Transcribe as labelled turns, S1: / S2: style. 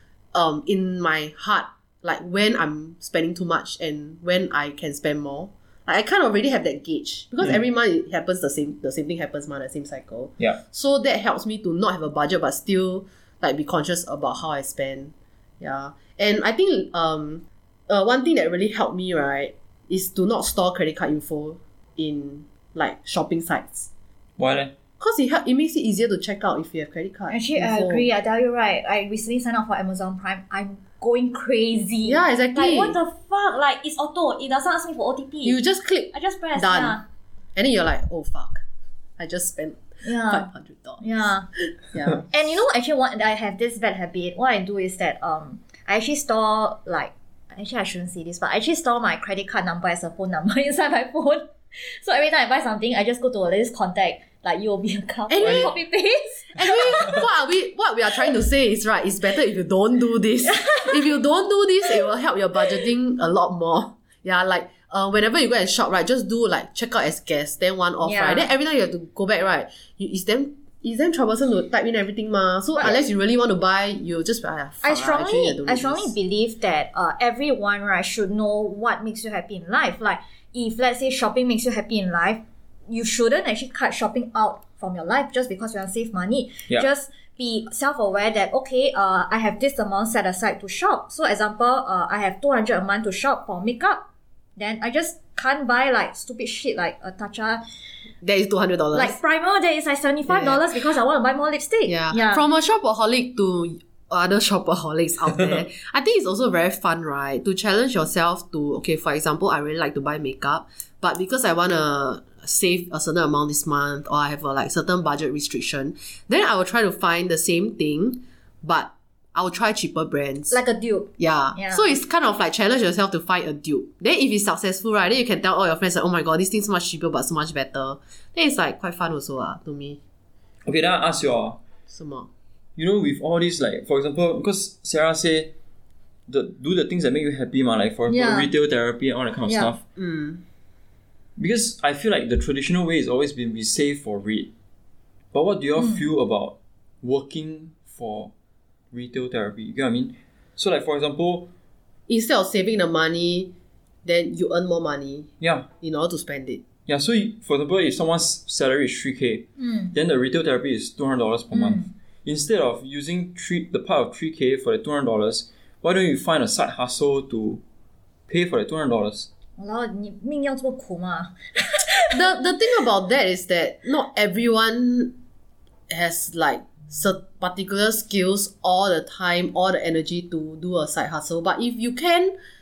S1: um, in my heart like when I'm spending too much and when I can spend more. Like I kind of already have that gauge because
S2: Mm.
S1: every month it happens the same the same thing happens month the same cycle.
S2: Yeah.
S1: So that helps me to not have a budget but still like be conscious about how I spend. Yeah. And I think um uh, one thing that really helped me right is to not store credit card info in like shopping sites.
S2: Why leh?
S1: Cause it help, it makes it easier to check out if you have credit card.
S3: Actually, I
S1: info.
S3: agree. I tell you right. I recently signed up for Amazon Prime. I'm going crazy.
S1: Yeah, exactly.
S3: Like what the fuck? Like it's auto. It doesn't ask me for OTP.
S1: you just click
S3: I just press.
S1: Done. and then you're like, oh fuck, I just spent
S3: Yeah.
S1: five hundred dollars.
S3: Ah. Yeah. yeah.
S1: Yeah.
S3: And you know, actually, what I have this bad habit. What I do is that um, I actually store like actually I shouldn't say this, but I actually store my credit card number as a phone number inside my phone. So every time I buy something, I just go to a list contact like UOB account and
S1: Anyway-
S3: copy paste.
S1: Anyway, what are we what we are trying to say is right, it's better if you don't do this. if you don't do this, it will help your budgeting a lot more. Yeah, like uh, whenever you go and shop, right, just do like check out as guest, then one off,
S3: Yeah.
S1: right? Then every time you have to go back, right? You, it's them it's then troublesome to type in everything ma. So
S3: But-
S1: unless you really want to buy, you just ah, fuck
S3: I
S1: lah, actually,
S3: strongly,
S1: don't
S3: I
S1: need
S3: strongly
S1: this.
S3: believe that uh, everyone right should know what makes you happy in life. Like if let's say shopping makes you happy in life, you shouldn't actually cut shopping out from your life just because you want to save money.
S2: Yeah.
S3: Just be self-aware that okay, uh, I have this amount set aside to shop. So example, uh, I have two hundred a month to shop for makeup. Then I just can't buy like stupid shit like a toucher
S1: That is two hundred dollars.
S3: like primer that is like seventy five dollars because I want to buy more lipstick.
S1: Yeah.
S3: yeah.
S1: From a shopaholic to other shopaholics out there, I think it's also very fun, right? To challenge yourself to, okay, for example, I really like to buy makeup, but because I want to save a certain amount this month or I have a like certain budget restriction, then I will try to find the same thing, but I'll try cheaper brands.
S3: like a dupe.
S1: Yeah.
S3: Yeah.
S1: So it's kind of like challenge yourself to find a dupe. Then if it's successful, right, then you can tell all your friends like, oh my god, this thing's much cheaper but so much better. Then it's like quite fun also, ah, to me.
S2: Okay, then I ask you all.
S1: So more.
S2: you know, with all these, like, for example, because Sarah say, the, do the things that make you happy, ma, like, for example,
S3: Yeah.
S2: retail therapy and all that kind of
S3: Yeah. Mm.
S2: stuff. Because I feel like the traditional way has always been we save for read. But what do y'all
S3: Mm.
S2: feel about working for retail therapy? You get what I mean? So, like, for example,
S1: instead of saving the money, then you earn more money
S2: yeah,
S1: in order to spend it.
S2: Yeah, so you- for example, if someone's salary is 3k,
S3: Mm.
S2: then the retail therapy is $200 per month. Instead of using three, the part of 3k for the $200, why don't you find a side hustle to pay for the $200?
S3: 然后你命要这么苦吗？
S1: the the thing about that is that not everyone has like cer- particular skills all the time, all the energy to do a side hustle. But if you can,